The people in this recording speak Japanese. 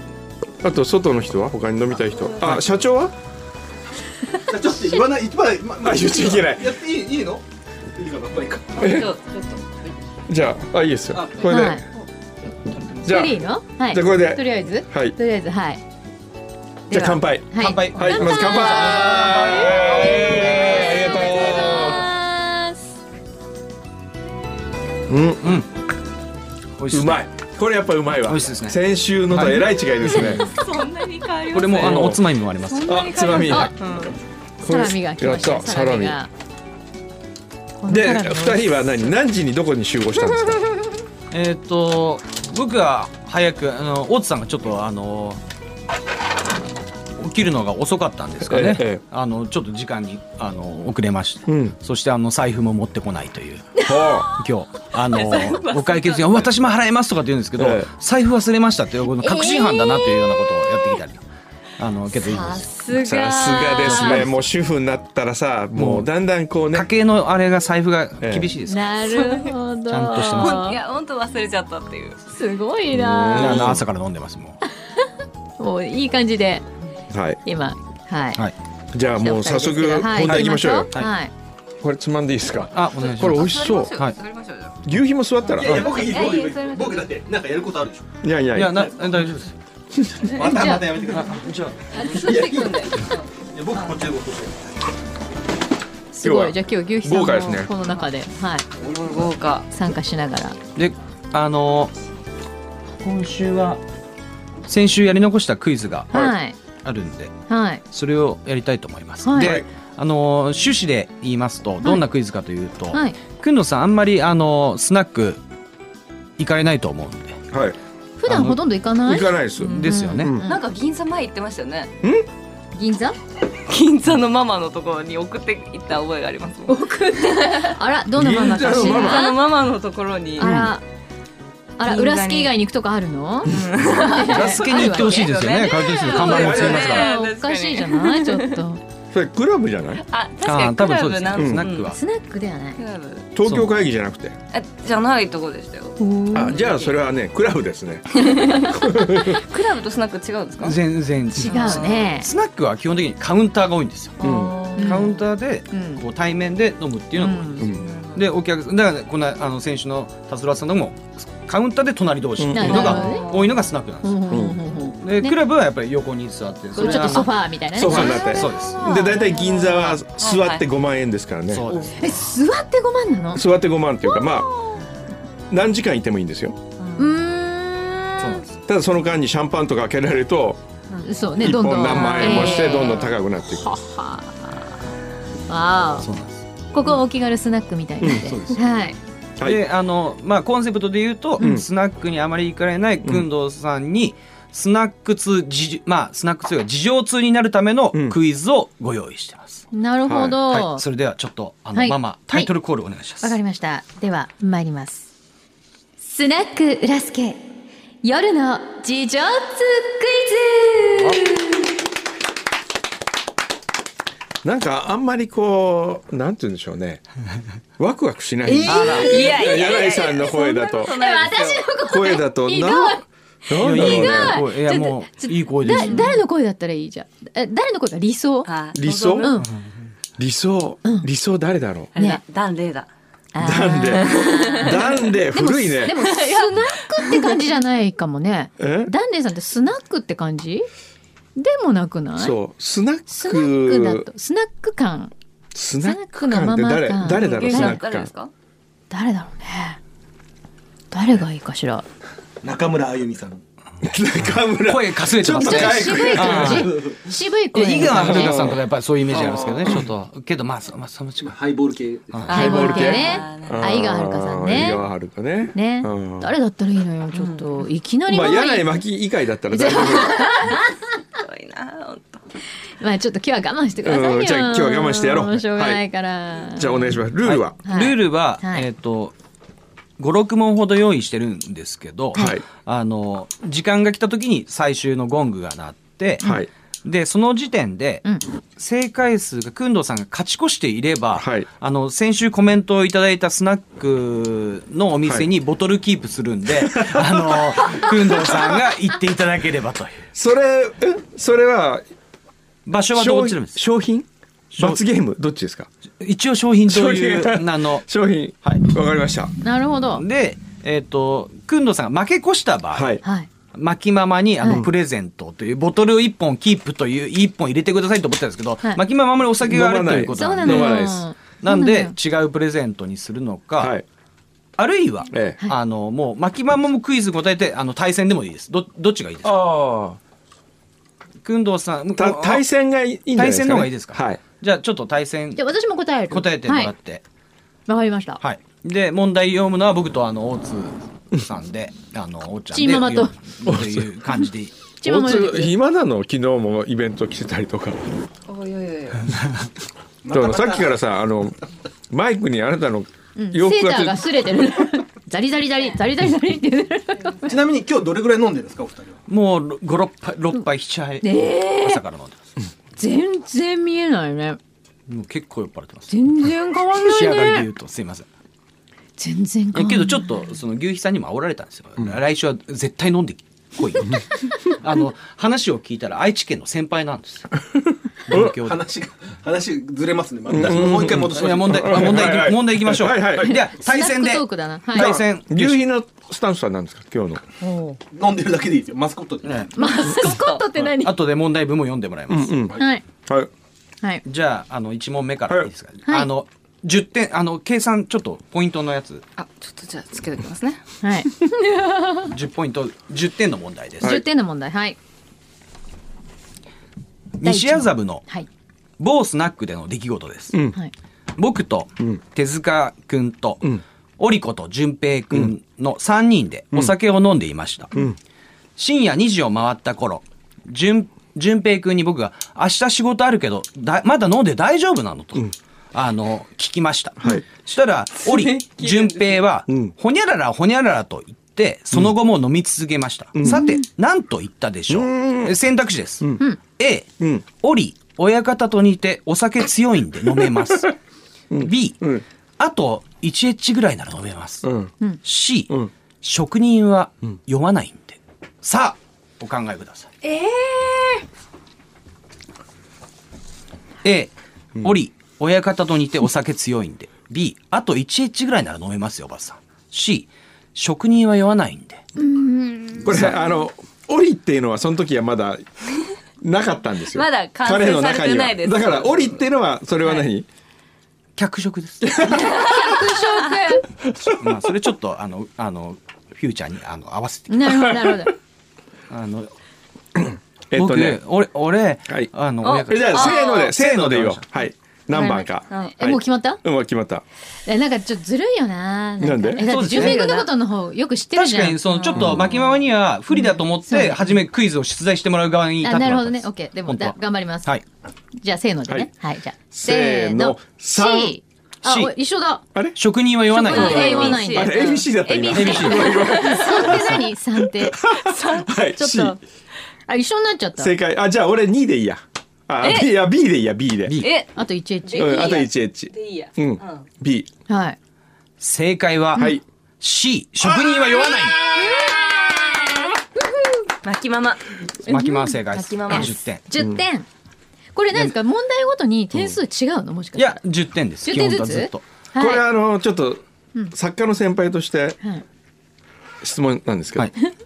あと外の人は他に飲みたい人はあ社長はじゃあちょっと言わない、言わない、ま、まあ言っちゃいけないやっていい、いいの。いいかな、まあいいか。たちょっとちょっじゃああいいですよこれで、はいじゃあフリーの、はい、じゃあこれでとりあえず、はいとりあえずはい。じゃあ乾杯では。はい、乾杯はいまず乾杯えーあありがとうございます。りがとううん美味しういまいこれやっぱうまいわ美味しいですね先週のとはえらい違いですねとそんなに変わりこまれすもうあのおつまみもあります。あつまみあこサれラミが来ましやた。ったサラミが。でこのサラ二ミ人は何何時にどこに集合したん ですかえっ、と僕は早くあの大津さんがちょっとあの起きるのが遅かったんですかね、ええええあのちょっと時間にあの遅れまして、うんそしてあの財布も持ってこないと いうは今日あのお会計する私も払いますとかって言うんですけど、ええ財布忘れましたっていうこの確信犯だなというようなことをやってきたり、あの結構いいでさすすが。あさすがですね。もう主婦になったらさもうだんだんこうね家計のあれが財布が厳しいです、なるほど。ちゃんとしてまいや本当忘れちゃったっていうすごいあのな。朝から飲んでますもうもういい感じではい今はい。はいじゃあもう早速はい本題いきましょうよはいはい。これつまんでいいですかあお願いしこれ美ま味すしそう座りまょはい座りましょうじゃあ牛皮も座ったらいやいや、い僕いい、いやいや僕いいそれは、僕だって、なんかやることあるでしょやいやいいややな大丈夫ですまた、またやめてくださじゃあ座ってくんでい。いや、僕こっちでごとして。すご。今日はいじゃあ今日牛肥豪華でさすんねもこの中ではい豪華参加しながら。であの今週は先週やり残したクイズがはいあるんではいそれをやりたいと思います、はいであの趣旨で言いますとどんなクイズかというと、はい。くんのさんあんまりあのスナック行かれないと思うんではい普段ほとんど行かない行。かないですうんですよね、うんなんか銀座前行ってましたよね銀座？銀座のママのところに送っていった覚えがありますもんあらどのママか銀座知のママらなあいのママのところにあら、あら、銀座に裏付け以外に行くとかあるの。ラスケに行ってほしいですよね回転数の看板もついますから、らあーおかしいじゃない、ちょっと。それクラブじゃないあ確あかーに多ク分ラそうでブすねなうんんスナックはスナックではないク。ラブ東京会議じゃなくてあじゃないとこでしたよあじゃあそれはねクラブですねクラブとスナック違うんですか全然違う違うね。スナックは基本的にカウンターが多いんですよ、うんカウンターでうんこう対面で飲むっていうのが多いです、うんでお客さんだからねこのあの選手の達郎さんのもカウンターで隣同士っていうなのるほどが多いのがスナックなんでほすうよ。ほうほうほうでねクラブはやっぱり横に座ってこれちょっとソファァーみたいなね。ソファーになってそうですで大体銀座は座って5万円ですからねそうですえ、座って5万なの。座って5万っていうかまあ何時間いてもいいんですようそうなーんですただその間にシャンパンとか開けられるとん。そうね、一どんど本ん。何万円もしてえーどんどん高くなっていくはは。あそうなんですあ、ここはお気軽スナックみたいなんうでんそうで。すはい。はいであのまあコンセプトで言うと、うんスナックにあまり行かれない工藤さんに、スナック通じまあスナック通が事情通になるためのうんクイズをご用意してます、なるほど。はいそれではちょっとあの、はいママタイトルコールお願いします、わかりました。では、参ります。スナック裏スケ、夜の事情通クイズなんかあんまりこうなんて言うんでしょう ねワクワクしない、いやいやいやいや柳井さんの声だとそんでなもことないです私よの声声だとひどいななんだろうねやいやいやいやもうちょいい声でだす誰の声だったらいいじゃん。え誰の声が理想あ理想望むうん。理想、うん理想誰だろあれねだ、ダンレイだ。うなんでなん ででも、古いでね。も、スナックって感じじゃないかもね えダンデンさんってスナックって感じでもなくないそうスナックスナックだと、スナック感。スナックスナッ感クのマってマ誰感誰だろう芸ス者ナッ誰ク感ですか誰だろうね。誰がいいかしら。中村あゆみさん。中村声かすれてますちょねっと渋い感あじ。渋いいや声。井川遥さんとかやっぱりそういうイメージありますけどねちょっとけどまあそ,、まあ、その違いハイボール系。ハイボール系ねハイボール。系あ、井川遥さんね井。川遥香ねねうん、誰だったらいいのよ、ちょっと、いきなりまマあマ柳井真紀以外だったら大丈夫 ひどいな、ほんとまあ、ちょっと今日は我慢してくださいよ。うんじゃあ今日は我慢してやろうしょうがないから。じゃあお願いしますルールは、はいルールは、はいえっ、と56問ほど用意してるんですけど、はいあの時間が来た時に最終のゴングが鳴って、はいでその時点で、うん正解数が工藤さんが勝ち越していれば、はいあの先週コメントをいただいたスナックのお店にボトルキープするんで、 あの工藤さんが行っていただければ というそれえそれは場所はど商っちでもいいです商品商罰ゲームどっちですか一応商品という商品 あの商品はいわかりましたなるほど。でえっ、と工藤さんが負け越した場合、はいはい。巻きママにあはのいプレゼントというボトルを1本キープという1本入れてくださいと思ったんですけど、はい巻きママあんまりお酒があるということそうななんの飲でよまないですそうななのんでよ違うプレゼントにするのか、はいあるいは、ええあのもう巻きママもクイズ答えてあの対戦でもいいですどどっちがいいですかあ工藤さんあ対戦がいいんじゃないですか、ね、対戦の方がいいですかはいじゃあちょっと対戦じゃあ私も答える。答えてもらっはいてわかりました。はい、で問題読むのは僕とあの大津さんであのおっちゃんでチーママと読むという感じでいい一番お前つで暇なの昨日もイベント来てたりとかおいおいおいおい。だからさっきからさあのマイクにあなたのうん洋セ服ーターががつ擦れて る。ザリザリザリ、ザリザリザリって言ってる。ちなみに今日どれぐらい飲んでるんですかお二人は。もう56杯6杯7杯、え朝から飲んでます全然見えないね。もう結構酔っ払ってます全然変わん仕上がりなでい言ね。うとすいませんい全然変わんやない。けどちょっとその牛皮さんにも煽られたんですよ、来週は絶対飲んでこいよと あの話を聞いたら愛知県の先輩なんですよ 同郷で話が話ずれますね。またもう一回戻しいましやょう。問題問題いきはいはい問題いきましょう、はいはいでは対戦でスナックトークだな。はい。対戦牛皮のスタンスは何ですか今日のおう飲んでるだけでいいですよ。マスコットで。ねマスコットって何？は後で問題文も読んでもらいます、うんいはいはい。じゃああの1問目からいいですか、はいあの10点あの計算ちょっとポイントのやつあ、ちょっとじゃあつけときますね。はい。 10ポイント10点の問題です、はい10点の問題。はい。西麻布のはい。某スナックでの出来事です、うんはい。僕と手塚くんと、んオリコと淳平くんの3人でお酒を飲んでいました、深夜2時を回った頃淳淳平くんに僕が「明日仕事あるけどだまだ飲んで大丈夫なの?」と、あの聞きました、はいしたらオリ淳平はうん「ほにゃららほにゃらら」と言ってその後も飲み続けました、さて何と言ったでしょう、選択肢です、A、うん折親方と似てお酒強いんで飲めます。B、うんあと 1H ぐらいなら飲めます。うんうん C、うん職人は酔わないんで。さあ、お考えください。ええ A、折親方と似てお酒強いんで。B、あと 1H ぐらいなら飲めますよ、おばさん。C、職人は酔わないんで。これあのオリっていうのはその時はまだなかったんですよまだ完成されてないです彼の中にはだからオリっていうのはそれは何、脚色 です。まあ、それちょっと、あの、あの、フューチャーに、あの、合わせて。なるほどな るほど。あの、えっとね僕、俺、俺、はいあの、あ親え方じゃあせーのあでせーので言おうせーのではい何番か。はいえはいもう決まったうんもう決まった。えなんかちょっとずるいよなななんんでかえだって純平君のことの方よく知ってる確じゃんかに、その、ちょっと、巻きママには不利だと思っうんて、初めクイズを出題してもらう側に立ってあもなるらほっどたんでねす。オッケーでも本当はだ頑張りますはい。じゃあせーのでねはい、じゃあせーのせーの C あ C お一緒だあれ職人は言わない職人は言わないあれ ABC だった今。 ABC 3って何 ?3 って。はいちょっと。あ、一緒になっちゃった。正解。あ、じゃあ俺2でいいや。あ、B、いや、B でいいや、B で。 B えあと 1H。うん、あと 1H。でいいやうん。B。はい。正解は、はい。 C、職人は言わない。巻きママ巻きママ正解で巻す。きママ10点。 10点。これ何ですか問題ごとに点数違うのもしかいしたらや、。10点です。 10基点本ずはつずっと。これはあの、ちょっと、作家の先輩としてはい質問なんですけどはい、